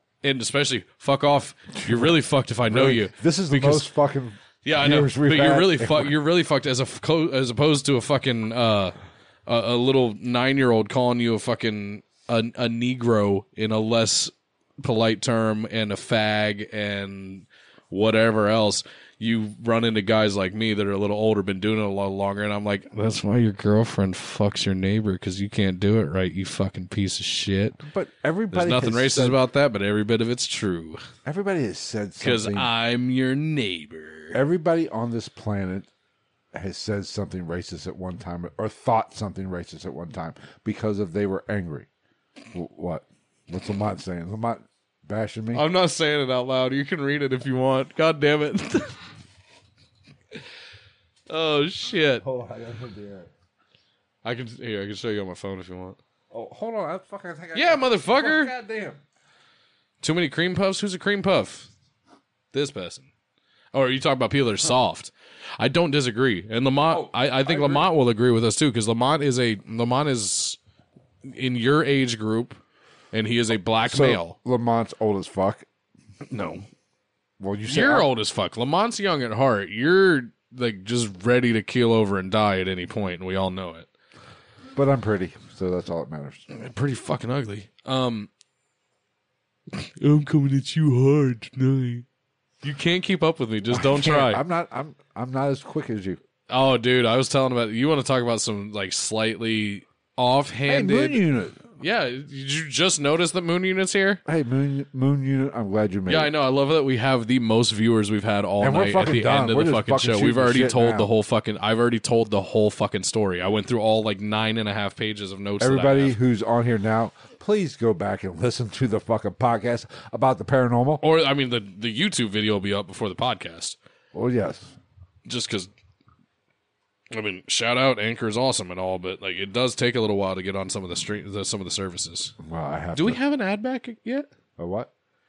And especially, fuck off. You're really fucked if I know you. This is the Oh, Because- most fucking. yeah, I know. viewers But we've you're had. really fu- you're really fucked as a f- co- as opposed to a fucking uh, a, a little nine year old calling you a fucking a, a negro in a less polite term and a fag and whatever else. You run into guys like me that are a little older, been doing it a lot longer, and I'm like, that's why your girlfriend fucks your neighbor because you can't do it right, you fucking piece of shit. But everybody. There's nothing has racist said- about that, but every bit of it's true Everybody has said because something. I'm your neighbor. everybody on this planet has said something racist at one time or thought something racist at one time because of they were angry. W- What? What's Lamont saying? Lamont bashing me? I'm not saying it out loud. You can read it if you want. God damn it. oh shit. Hold on, I gotta put the air. I can here, I can show you on my phone if you want. Oh, hold on. I fucking think I Yeah, Oh, motherfucker. goddamn. Too many cream puffs? Who's a cream puff? This person. Or are you talking about people that are soft? I don't disagree. And Lamont Oh, I, I think Lamont will agree with us too, because Lamont is a Lamont is in your age group and he is a black So, male. Lamont's old as fuck. No. Well, you said You're I- old as fuck. Lamont's young at heart. You're like just ready to keel over and die at any point, and we all know it. but I'm pretty, so that's all that matters. Pretty fucking ugly. Um, I'm coming at you hard tonight. You can't keep up with me. Just don't try. I'm not. I'm. I'm not as quick as you. Oh, dude, I was telling about you. Want to talk about some like slightly Hey, offhanded? Moon Unit. yeah, did you just notice that Moon Unit's here? Hey, Moon Moon Unit. I'm glad you made. Yeah, I it. know. I love that we have the most viewers we've had all And we're night at fucking the done. end of We're the just fucking, fucking show. shooting We've already shit told now. the whole fucking. I've already told the whole fucking story. I went through all like nine and a half pages of notes. that I Everybody have. who's on here now, please go back and listen to the fucking podcast about the paranormal. or I mean, the the YouTube video will be up before the podcast, Oh yes, just because. I mean, shout out Anchor is awesome and all, but like it does take a little while to get on some of the stream, the, some of the services. well I have. Do to, we have an ad back yet? a what?